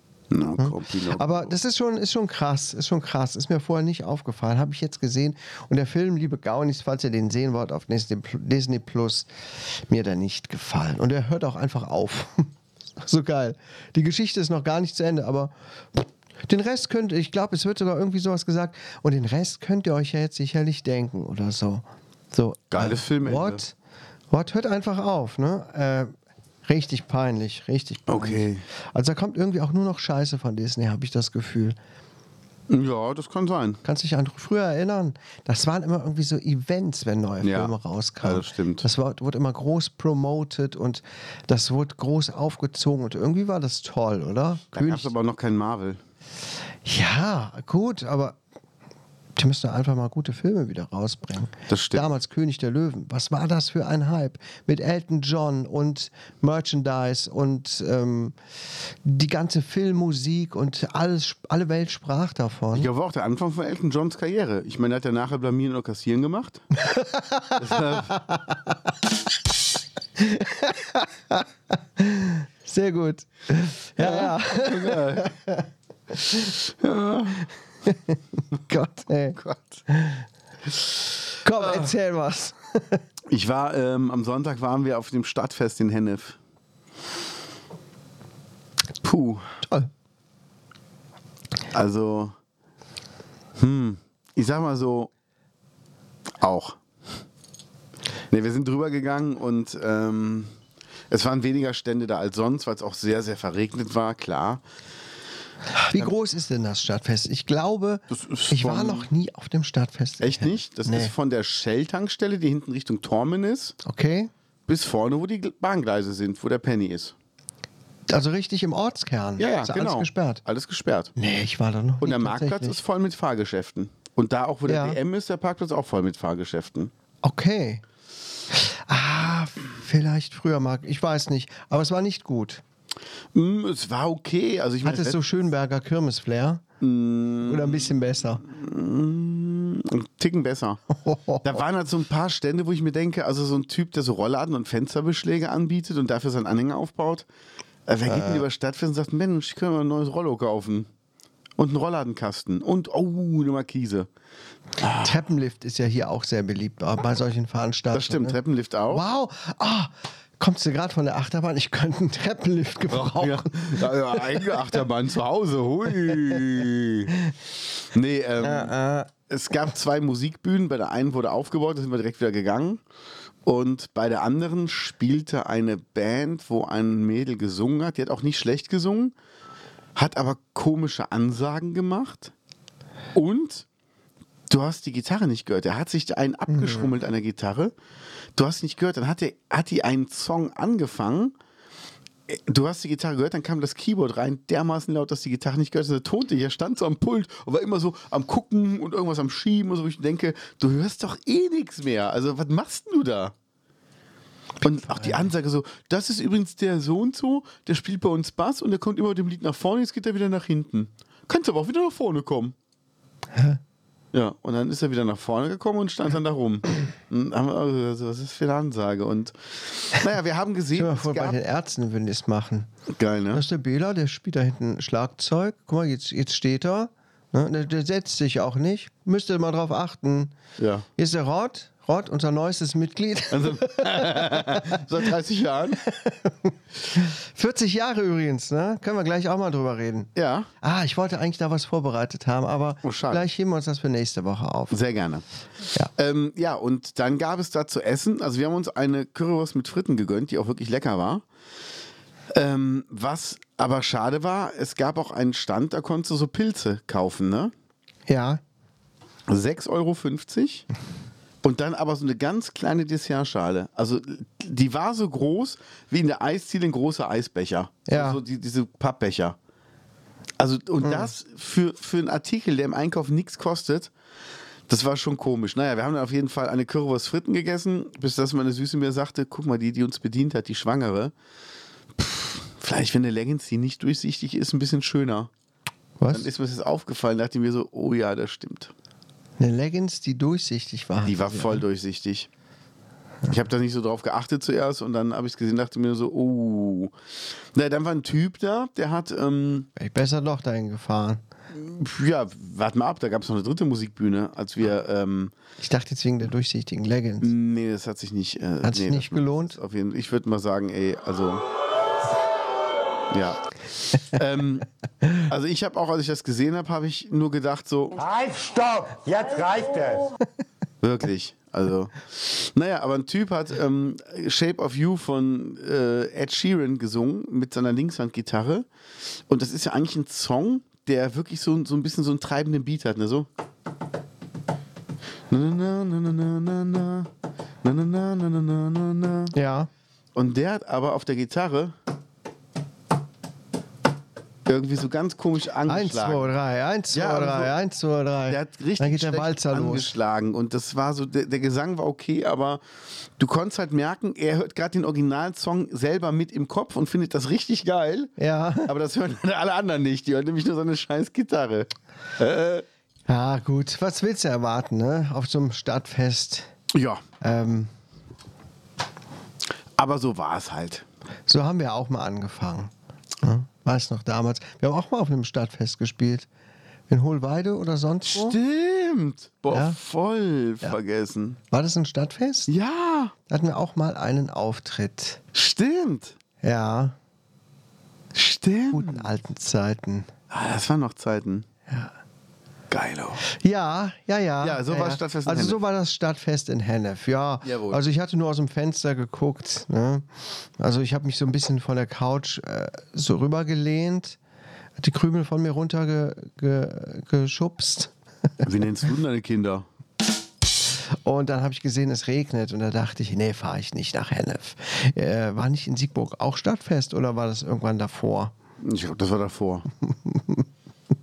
Na komm, Pinocchio. Hm? Aber das ist schon, ist schon krass, ist schon krass. Ist mir vorher nicht aufgefallen, habe ich jetzt gesehen. Und der Film, liebe Gaunis, falls ihr den sehen wollt, auf Disney Pl- Disney Plus, mir da nicht gefallen. Und er hört auch einfach auf. so geil. Die Geschichte ist noch gar nicht zu Ende, aber den Rest könnt, ich glaube, es wird sogar irgendwie sowas gesagt. Und den Rest könnt ihr euch ja jetzt sicherlich denken oder so. So. äh, Geiles Filmende. What? What? Hört einfach auf, ne? Äh, richtig peinlich, richtig peinlich. Okay. Also da kommt irgendwie auch nur noch Scheiße von Disney, habe ich das Gefühl. ja, das kann sein. Kannst dich an früher erinnern? Das waren immer irgendwie so Events, wenn neue Ja, Filme rauskamen. ja, das stimmt. Das war, wurde immer groß promoted und das wurde groß aufgezogen und irgendwie war das toll, oder? Da gab es aber noch kein Marvel. Hm? Ja, gut, aber die müssen einfach mal gute Filme wieder rausbringen. Das stimmt. Damals König der Löwen. Was war das für ein Hype? Mit Elton John und Merchandise und ähm, die ganze Filmmusik und alles, alle Welt sprach davon. Ich glaube auch der Anfang von Elton Johns Karriere. Ich meine, er hat ja nachher Blamieren und Kassieren gemacht. Sehr gut. Ja, ja. Oh Gott, ey. Gott. Komm, erzähl was. Ich war, ähm, am Sonntag waren wir auf dem Stadtfest in Hennef. Puh. Toll. Also, hm, ich sag mal so, auch. Ne, wir sind drüber gegangen und ähm, es waren weniger Stände da als sonst, weil es auch sehr, sehr verregnet war, klar. Wie groß ist denn das Stadtfest? Ich glaube, Das ist ich war von- noch nie auf dem Stadtfest. Echt nicht? Das Nee. ist von der Shell-Tankstelle, die hinten Richtung Tormen ist, Okay. bis vorne, wo die Gl- Bahngleise sind, wo der Penny ist. Also richtig im Ortskern. Ja, ja, ist genau. alles gesperrt. Alles gesperrt. Nee, ich war da noch Und nie der Marktplatz tatsächlich. ist voll mit Fahrgeschäften. Und da auch, wo Ja. der DM ist, der Parkplatz auch voll mit Fahrgeschäften. Okay. Ah, vielleicht früher mal. Ich weiß nicht. Aber es war nicht gut. Hm, es war okay. Also ich Hat meine, es so Schönberger Kirmes-Flair? Mm. Oder ein bisschen besser? Ein Ticken besser. Da waren halt so ein paar Stände, wo ich mir denke, also so ein Typ, der so Rollladen und Fensterbeschläge anbietet und dafür seinen Anhänger aufbaut. Äh, wer geht denn über Stadtfest und sagt, Mensch, ich könnte mal ein neues Rollo kaufen. Und einen Rollladenkasten. Und, oh, eine Markise. Treppenlift ist ja hier auch sehr beliebt bei solchen Veranstaltungen. Das stimmt, ne? Treppenlift auch. Wow. Ah, kommst du gerade von der Achterbahn? Ich könnte einen Treppenlift gebrauchen. Ja, also eigene Achterbahn zu Hause. Hui. Nee, ähm, es gab zwei Musikbühnen. Bei der einen wurde aufgebaut, da sind wir direkt wieder gegangen. Und bei der anderen spielte eine Band, wo ein Mädel gesungen hat. Die hat auch nicht schlecht gesungen, hat aber komische Ansagen gemacht. Und du hast die Gitarre nicht gehört. Er hat sich einen abgeschrummelt an der Gitarre. Du hast nicht gehört. Dann hat, der, hat die einen Song angefangen du hast die Gitarre gehört, dann kam das Keyboard rein, dermaßen laut, dass die Gitarre nicht gehört hat. Der tonte, ich stand so am Pult und war immer so am Gucken und irgendwas am Schieben und so, wo ich denke, du hörst doch eh nichts mehr. Also, was machst denn du da? Und auch die Ansage so, das ist übrigens der so und so, der spielt bei uns Bass und der kommt immer mit dem Lied nach vorne, jetzt geht er wieder nach hinten. Kannst aber auch wieder nach vorne kommen. Ja, und dann ist er wieder nach vorne gekommen und stand dann da rum. Und haben wir, also, was ist für eine Ansage? Und naja, wir haben Stell gesehen, dir mal es vor, bei gab, den Ärzten würden die es machen. geil, ne? Das ist der Bela, der spielt da hinten Schlagzeug. Guck mal, jetzt, jetzt steht er. Ne? Der, der setzt sich auch nicht. Müsst ihr mal drauf achten. Ja. Hier ist der Rod. Rod, unser neuestes Mitglied. Seit 30 Jahren? 40 Jahre übrigens, ne? Können wir gleich auch mal drüber reden. Ja. Ah, ich wollte eigentlich da was vorbereitet haben, aber Oh, schade. gleich heben wir uns das für nächste Woche auf. Sehr gerne. Ja. Ähm, ja, und dann gab es da zu essen, also wir haben uns eine Currywurst mit Fritten gegönnt, die auch wirklich lecker war. Ähm, was aber schade war, es gab auch einen Stand, da konntest du so Pilze kaufen, ne? Ja. 6,50 Euro. Und dann aber so eine ganz kleine Dessertschale. Also die war so groß wie in der Eisziele ein großer Eisbecher. Ja. So, so die, diese Pappbecher. Also und das für, für einen Artikel, der im Einkauf nichts kostet, das war schon komisch. Naja, wir haben dann auf jeden Fall eine Currywurst Fritten gegessen, bis das meine Süße mir sagte, guck mal, die, die uns bedient hat, die Schwangere. Pff, vielleicht, wenn der Leggings, die nicht durchsichtig ist, ein bisschen schöner. Dann Was? ist mir das aufgefallen, dachte mir so, oh ja, das stimmt. Eine Leggings, die durchsichtig war. Die war voll durchsichtig. Ich habe da nicht so drauf geachtet zuerst und dann habe ich es gesehen, dachte mir so, oh. Na, dann war ein Typ da, der hat, ähm, Wär ich besser doch dahin gefahren. ja, warte mal ab, da gab es noch eine dritte Musikbühne, als wir, ähm, Ich dachte jetzt wegen der durchsichtigen Leggings. nee, das hat sich nicht, äh, Hat sich Hm. nee, nicht das- gelohnt? Auf jeden, ich würde mal sagen, ey, also, ja. ähm, also ich habe auch, als ich das gesehen habe, habe ich nur gedacht so, Halt, stopp! Jetzt reicht es! Wirklich. Also, naja, aber ein Typ hat ähm, Shape of You von äh, Ed Sheeran gesungen mit seiner Linkshandgitarre. Und das ist ja eigentlich ein Song, der wirklich so, so ein bisschen so einen treibenden Beat hat. Ne? So. Na, na, na, na, na, na, na. Na, na, na, na, na, na, na, na. Ja. Und der hat aber auf der Gitarre irgendwie so ganz komisch angeschlagen. Eins, zwei, drei, eins, Ja, zwei, aber drei, so- eins, zwei, drei. Der hat richtig Dann geht der schlecht Walzer los. angeschlagen und das war so, der, der Gesang war okay, aber du konntest halt merken, er hört gerade den Originalsong selber mit im Kopf und findet das richtig geil. Ja. Aber das hören halt alle anderen nicht. Die hören nämlich nur so eine scheiß Gitarre. Ja, gut. Was willst du erwarten, ne? Auf so einem Stadtfest. Ja, Ähm, aber so war es halt. so haben wir auch mal angefangen. Ne? Weiß noch damals. Wir haben auch mal auf einem Stadtfest gespielt. In Hohlweide oder sonst wo. Stimmt. Boah, Oh. Ja. voll vergessen. War das ein Stadtfest? Ja, Da hatten wir auch mal einen Auftritt. stimmt. Ja, Stimmt. guten alten Zeiten. Ah, das waren noch Zeiten. Geil, oh. Ja, ja, ja. Ja, so ja, war ja. Stadtfest in Also so Hennef. war das Stadtfest in Hennef, ja. Jawohl. Also ich hatte nur aus dem Fenster geguckt. Ne? Also ich habe mich so ein bisschen von der Couch äh, so rübergelehnt, hat die Krümel von mir runtergeschubst ge, geschubst. Wie nennst du denn deine Kinder? und dann habe ich gesehen, es regnet und da dachte ich, nee, fahre ich nicht nach Hennef. Äh, war nicht in Siegburg auch Stadtfest oder war das irgendwann davor? Ich glaube, das war davor.